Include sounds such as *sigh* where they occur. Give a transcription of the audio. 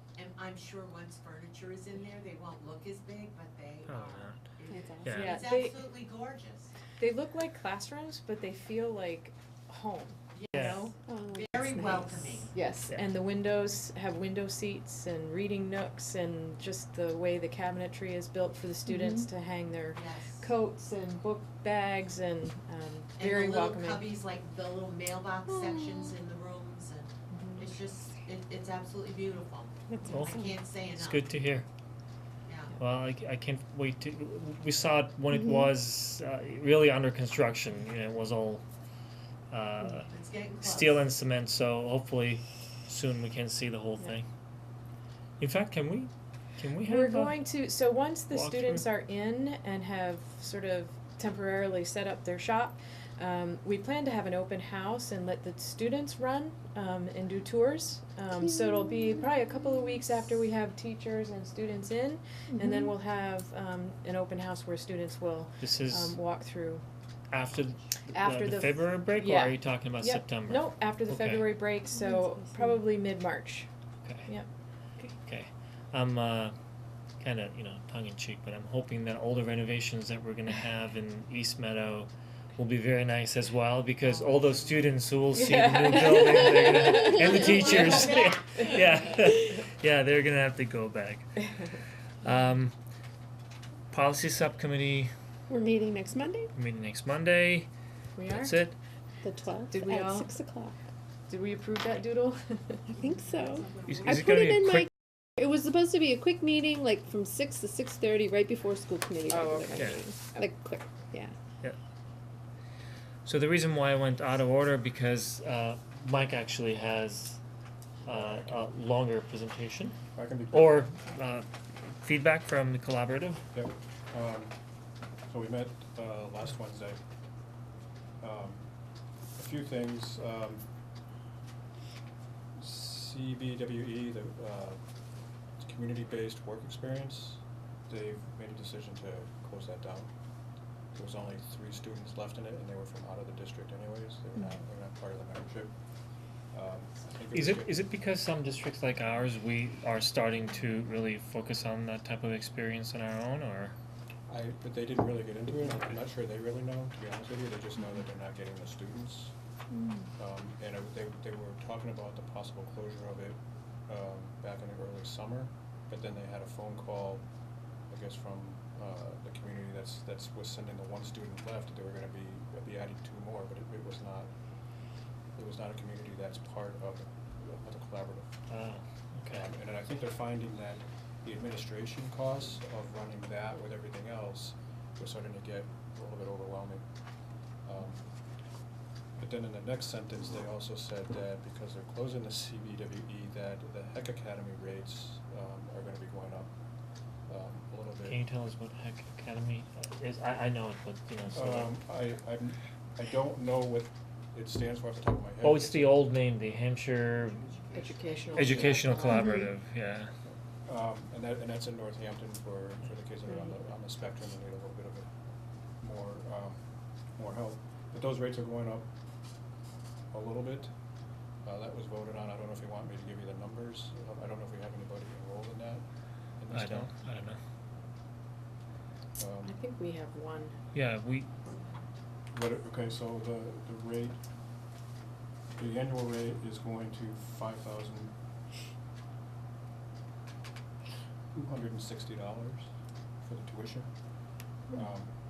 and I'm sure once furniture is in there, they won't look as big, but they Oh, are. It's awesome. Yeah. Yeah, It's they, absolutely gorgeous, they look like classrooms, but they feel like home. you Yeah. know, Oh, very that's nice. welcoming. Yes, Yeah. and the windows have window seats and reading nooks and just the way the cabinetry is built for the Mm-hmm. students to hang their Yes. coats and book bags and um, very welcoming. And the little cubbies, like the little mailbox sections in the rooms, and Mhm. it's just, it, it's absolutely beautiful. That's I Well, awesome. can't say enough. It's good to hear. Yeah, Well, I, I can't wait to. We saw it when Mm-hmm. Mhm. it was uh, really under construction. You know, it was all uh, it's getting close. *laughs* steel and cement. So hopefully, soon we can see the whole Yeah. thing. In fact, can we? Can we have? uh, We're a- going to, so once the walkthrough? students are in and have sort of temporarily set up their shop, um, we plan to have an open house and let the students run, um, and do tours. Um, so it'll be probably a couple of weeks after we have teachers and students in, Mm-hmm. and then we'll have, um, an open house where students will, this is um, walk through. after the, after the the- February break, yeah. or are you talking about Yep. September? Nope, after the Okay. February break, so That's awesome. probably mid-March. Okay. Yep. Okay. I'm uh, kind of, you know, tongue in cheek, but I'm hoping that all the renovations that we're going to have in East Meadow will be very nice as well because all those students who will see the new Yeah. building they're gonna, and *laughs* the *laughs* You don't wanna go teachers back. *laughs* yeah yeah they're gonna have to go back *laughs* um, policy subcommittee We're meeting next Monday, meeting next monday We are, that's it the twelfth, Did we at all- six o'clock. did we approve that doodle? *laughs* I think so. is, is I it put gonna it be a in quick my. It was supposed to be a quick meeting, like from six to six thirty, right before school committee. Oh, regular okay. meeting. Like quick, yeah. So the reason why I went out of order because uh, Mike actually has uh, a longer presentation I can be. or uh, feedback from the collaborative. Yep. Um, So we met uh, last Wednesday. Um, A few things. um, CBWE, the uh, community-based work experience, they've made a decision to close that down. There was only three students left in it, and they were from out of the district anyways. They were not, they were not part of the membership. Um, I think Is was it good. is it because some districts like ours we are starting to really focus on that type of experience on our own or I, but they didn't really get into it, I'm not sure they really know, to be honest with you, they just know that they're not getting the students. Mm. Um, and it- they, they were talking about the possible closure of it, um, back in the early summer, but then they had a phone call, I guess, from, uh, the community that's, that's, was sending the one student left, that they were gonna be, be adding two more, but it, it was not, it was not a community that's part of, of the collaborative. uh, okay. Um, And then I think they're finding that the administration costs of running that with everything else was starting to get a little bit overwhelming. Um, But then in the next sentence, they also said that because they're closing the CBWE, E, that the Heck Academy rates, um, are gonna be going up, um, a little bit. Can you tell us what Heck Academy is? I, I know it, but you know. So Um, I, I'm, I don't know what it stands for off the top of my head. oh, it's the old name, the Hampshire Educational. Educational Collaborative. Yeah. Um, and that, and that's in Northampton for, for the kids that are on the, on the spectrum and need a little bit of a more, um, more help. But those rates are going up a little bit. Uh, that was voted on. I don't know if you want me to give you the numbers. Uh, I don't know if we have anybody enrolled in that in I this don't. town. I don't know. Um, Mm-hmm. I think we have one. Yeah, we What, it- okay, so the, the rate, the annual rate is going to five thousand two hundred and sixty dollars for the tuition. Oh. Um,